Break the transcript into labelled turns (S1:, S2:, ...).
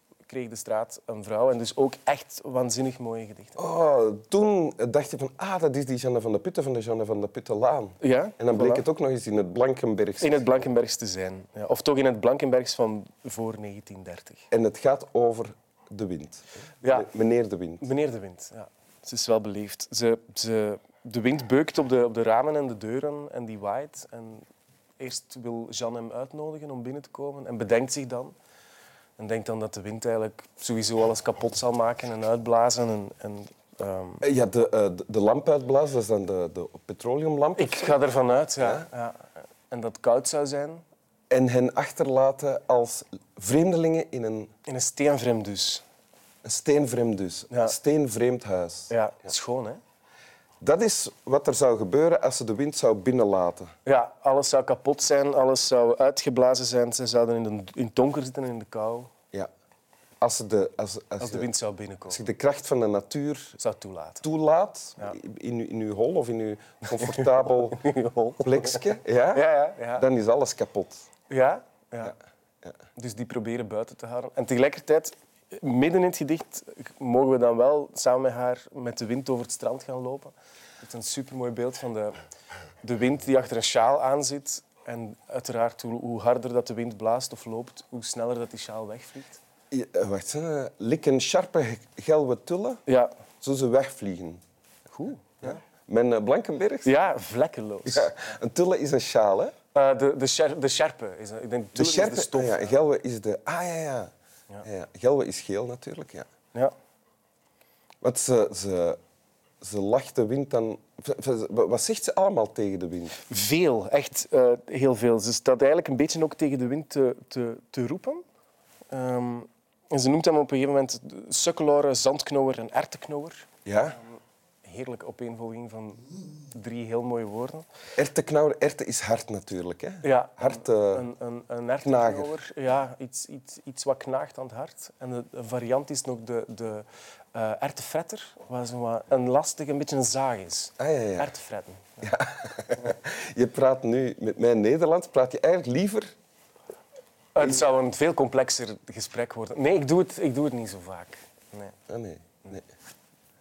S1: kreeg de straat een vrouw. En dus ook echt waanzinnig mooie gedichten.
S2: Oh, toen dacht je van, ah, dat is die Janne van der Putten van de Janne van der Puttenlaan.
S1: Ja,
S2: En dan bleek
S1: voilà.
S2: het ook nog eens in het Blankenbergs.
S1: In het Blankenbergs te zijn. Ja, of toch in het Blankenbergs van voor 1930.
S2: En het gaat over de wind.
S1: Ja.
S2: Me- Meneer de wind.
S1: Meneer De Wind, ja. Ze is wel beleefd. Ze, ze de wind beukt op de, op de ramen en de deuren en die waait. En eerst wil Jeanne hem uitnodigen om binnen te komen en bedenkt zich dan. En denkt dan dat de wind eigenlijk sowieso alles kapot zal maken en uitblazen. En, en, ehm,
S2: Eh, Ja, de, eh, de- de lamp uitblazen, dat is dan de, de petroleumlamp.
S1: ik ga ervan uit, ja. ja. En dat het koud zou zijn.
S2: En hen achterlaten als vreemdelingen in een
S1: In een steenvrem dus.
S2: een steenvreemd dus.
S1: Ja.
S2: steenvreemd huis.
S1: Ja, schoon hè?
S2: Dat is wat er zou gebeuren als ze de wind zou binnenlaten.
S1: Ja, alles zou kapot zijn, alles zou uitgeblazen zijn. Ze zouden in, de, in het donker zitten en in de kou.
S2: Ja. Als, ze de, als, als,
S1: Als de
S2: je-
S1: wind zou
S2: als
S1: binnenkomen,
S2: je de kracht van de natuur
S1: zou toelaten.
S2: toelaat
S1: Ja.
S2: in, uw- in uw hol of in uw comfortabel plekje, ja,
S1: Ja, ja, ja.
S2: dan is alles kapot.
S1: Ja? Ja. Dus die proberen buiten te houden. En tegelijkertijd, midden in het gedicht, mogen we dan wel samen met haar met de wind over het strand gaan lopen. Het is een supermooi beeld van de, de wind die achter een sjaal aan zit. En uiteraard, hoe, hoe harder dat de wind blaast of loopt, hoe sneller dat die sjaal wegvliegt.
S2: Ja, eh, wacht, hè. likken scherpe gelwe tullen,
S1: Ja,
S2: zo ze wegvliegen.
S1: goed.
S2: Ja. Mijn eh, Blankenberg,
S1: Ja, vlekkeloos.
S2: ja, een tulle is een sjaal, hè?
S1: Eh, de, de, sjer- de sjerpe is ik denk,
S2: De
S1: toen is
S2: sjerpe,
S1: de stof.
S2: ah, ja, gelwe is de... Ah, ja, ja.
S1: Ja.
S2: ja. ja. Gelwe is geel natuurlijk, ja.
S1: Ja.
S2: Want ze, ze, ze lacht de wind dan... ze- ze- Wat zegt ze allemaal tegen de wind?
S1: Veel, echt eh, heel veel. Ze staat eigenlijk een beetje ook tegen de wind te, te, te roepen. Ehm, en ze noemt hem op een gegeven moment sukkeloren, zandknower en erteknower.
S2: Ja?
S1: Heerlijke opeenvolging van drie heel mooie woorden.
S2: Ertenknauwer, erte is hard natuurlijk, hè?
S1: Ja,
S2: Hart, eh,
S1: een, een, een erteknower. Ja, iets, iets, iets wat knaagt aan het hart. En de, een variant is nog de, de eh ertefretter, wat zo wat een lastig, een beetje een zaag is.
S2: Ah, ja, ja.
S1: Ertefretten.
S2: Je praat nu met mij Nederlands, praat je eigenlijk liever...
S1: Eh, Het zou een veel complexer gesprek worden. Nee, ik doe het, ik doe het niet zo vaak. Nee.
S2: Ah, nee. nee.